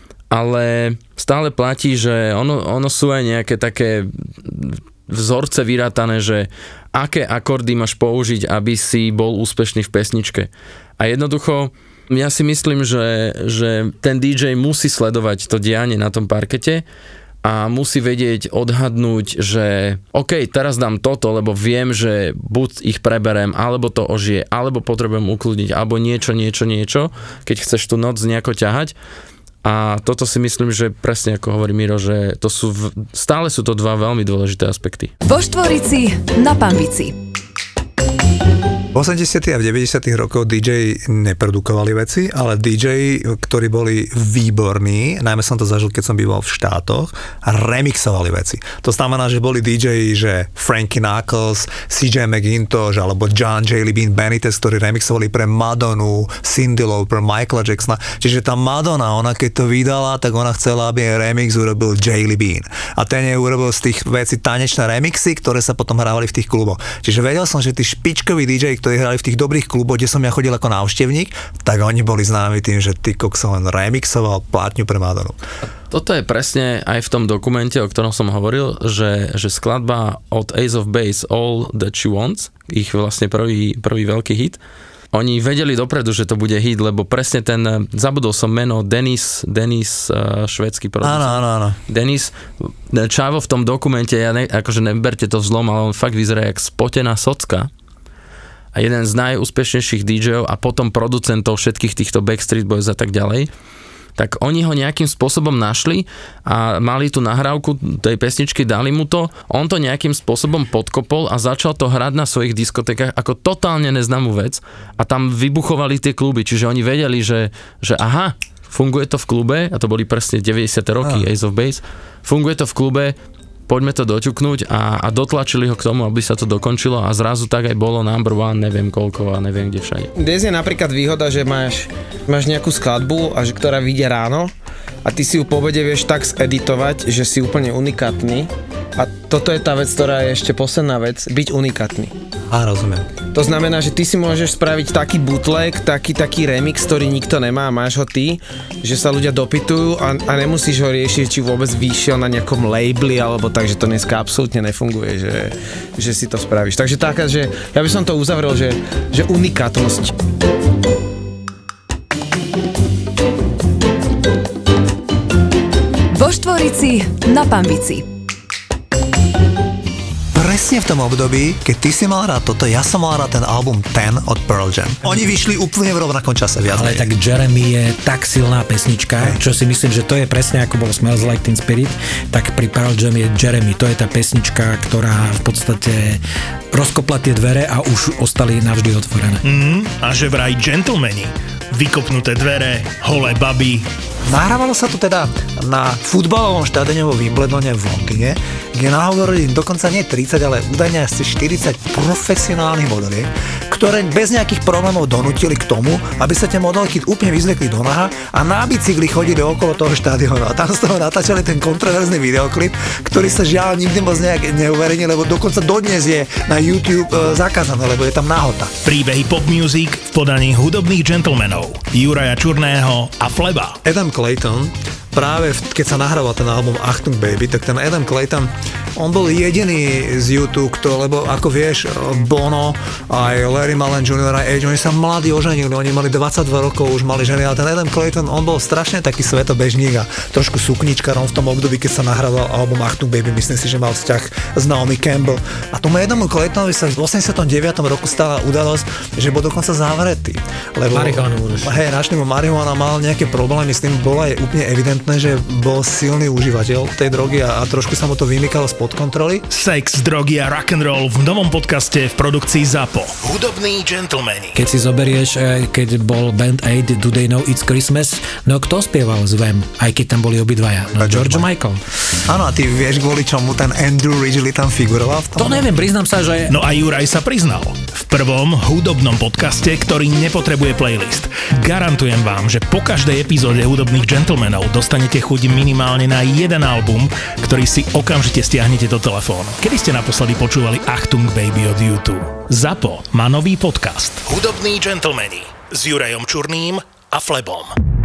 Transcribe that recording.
ale stále platí, že ono, ono sú aj nejaké také vzorce vyrátané, že aké akordy máš použiť, aby si bol úspešný v pesničke. A jednoducho, ja si myslím, že, že ten DJ musí sledovať to dianie na tom parkete a musí vedieť odhadnúť, že OK, teraz dám toto, lebo viem, že buď ich preberem, alebo to ožije, alebo potrebujem ukludniť, alebo niečo, niečo, niečo, keď chceš tú noc nejako ťahať. A toto si myslím, že presne ako hovorí Miro, že to sú, stále sú to dva veľmi dôležité aspekty. Vo Štvorici na Pambici. V 80. a v 90. rokoch DJ neprodukovali veci, ale DJ, ktorí boli výborní, najmä som to zažil, keď som býval v štátoch, remixovali veci. To znamená, že boli DJ, že Frankie Knuckles, CJ McIntosh alebo John J. Bean Benitez, ktorí remixovali pre Madonu, Cindy Lauper, Michaela Jacksona. Čiže tá Madonna, ona keď to vydala, tak ona chcela, aby remix urobil J. Bean. A ten jej urobil z tých vecí tanečné remixy, ktoré sa potom hrávali v tých kluboch. Čiže vedel som, že tí špičkoví DJ, ktorí hrali v tých dobrých kluboch, kde som ja chodil ako návštevník, tak oni boli známi tým, že ty kokso len remixoval plátňu pre Madonu. Toto je presne aj v tom dokumente, o ktorom som hovoril, že, že skladba od Ace of Base All That She Wants, ich vlastne prvý, prvý veľký hit, oni vedeli dopredu, že to bude hit, lebo presne ten, zabudol som meno, Denis, Denis, uh, švedský producent. Áno, áno, áno. Denis, Čavo v tom dokumente, ja ne, akože neberte to vzlom, ale on fakt vyzerá jak spotená socka. A jeden z najúspešnejších DJov a potom producentov všetkých týchto Backstreet Boys a tak ďalej. Tak oni ho nejakým spôsobom našli a mali tú nahrávku tej pesničky, dali mu to, on to nejakým spôsobom podkopol a začal to hrať na svojich diskotékach ako totálne neznámú vec a tam vybuchovali tie kluby, čiže oni vedeli, že, že aha, funguje to v klube, a to boli presne 90. roky, Á. Ace of Base, funguje to v klube, poďme to doťuknúť a, a dotlačili ho k tomu, aby sa to dokončilo a zrazu tak aj bolo number one, neviem koľko a neviem kde všade. Dnes je napríklad výhoda, že máš, máš nejakú skladbu, a že, ktorá vyjde ráno a ty si ju po obede vieš tak zeditovať, že si úplne unikátny. A toto je tá vec, ktorá je ešte posledná vec, byť unikátny. Á, rozumiem. To znamená, že ty si môžeš spraviť taký bootleg, taký, taký remix, ktorý nikto nemá a máš ho ty, že sa ľudia dopytujú a, a nemusíš ho riešiť, či vôbec vyšiel na nejakom labeli alebo tak, že to dneska absolútne nefunguje, že, že si to spravíš. Takže taká, že ja by som to uzavrel, že, že unikátnosť. Vo Štvorici na Pambici. Presne v tom období, keď ty si mal rád toto, ja som mal rád ten album Ten od Pearl Jam. Oni vyšli úplne v rovnakom čase, viac Ale tak Jeremy je tak silná pesnička, čo si myslím, že to je presne ako bol Smells Like Teen Spirit, tak pri Pearl Jam je Jeremy. To je tá pesnička, ktorá v podstate rozkopla tie dvere a už ostali navždy otvorené. Mm, a že vraj gentlemani, vykopnuté dvere, holé baby, Nahrávalo sa to teda na futbalovom štadióne vo Wimbledone v Londýne, kde nahovorili dokonca nie 30, ale údajne asi 40 profesionálnych modeliek, ktoré bez nejakých problémov donútili k tomu, aby sa tie modelky úplne vyzvekli do naha a na bicykli chodili okolo toho štádionu. A tam z toho natáčali ten kontroverzný videoklip, ktorý sa žiaľ nikdy moc nejak neuverejnil, lebo dokonca dodnes je na YouTube e, zakázané, lebo je tam nahota. príbehy pop music v podaní hudobných gentlemanov Juraja Čurného a Fleba. Adam Clayton, práve v, keď sa nahrával ten album Achtung Baby, tak ten Adam Clayton, on bol jediný z YouTube, kto, lebo ako vieš, Bono, aj Larry Mullen Jr., aj Age, oni sa mladí oženili, oni mali 22 rokov, už mali ženy, ale ten Adam Clayton, on bol strašne taký svetobežník a trošku sukničkarom v tom období, keď sa nahrával album Achtung Baby, myslím si, že mal vzťah s Naomi Campbell. A tomu Adamu Claytonovi sa v 89. roku stala udalosť, že bol dokonca zavretý. Lebo, Marihuanu. Hej, našli mu marihuana, mal nejaké problémy s tým, bolo aj úplne evidentné, že bol silný užívateľ tej drogy a, a trošku sa mu to vymykalo spod kontroly. Sex, drogy a rock'n'roll v novom podcaste v produkcii ZAPO. Hudobní gentlemani. Keď si zoberieš, eh, keď bol Band Aid Do They Know It's Christmas, no kto spieval z Vem, aj keď tam boli obidvaja? No George Michael. Áno, a ty vieš, kvôli čomu ten Andrew Ridgely tam figuroval v tom? To neviem, priznám sa, že No a Juraj sa priznal. V prvom hudobnom podcaste, ktorý nepotrebuje playlist. Garantujem vám, že po každej epizóde hudobných gentlemanov dostanete chuť minimálne na jeden album, ktorý si okamžite stiahnete do telefónu. Kedy ste naposledy počúvali Achtung Baby od YouTube? ZAPO má nový podcast. Hudobní gentlemani s Jurajom Čurným a Flebom.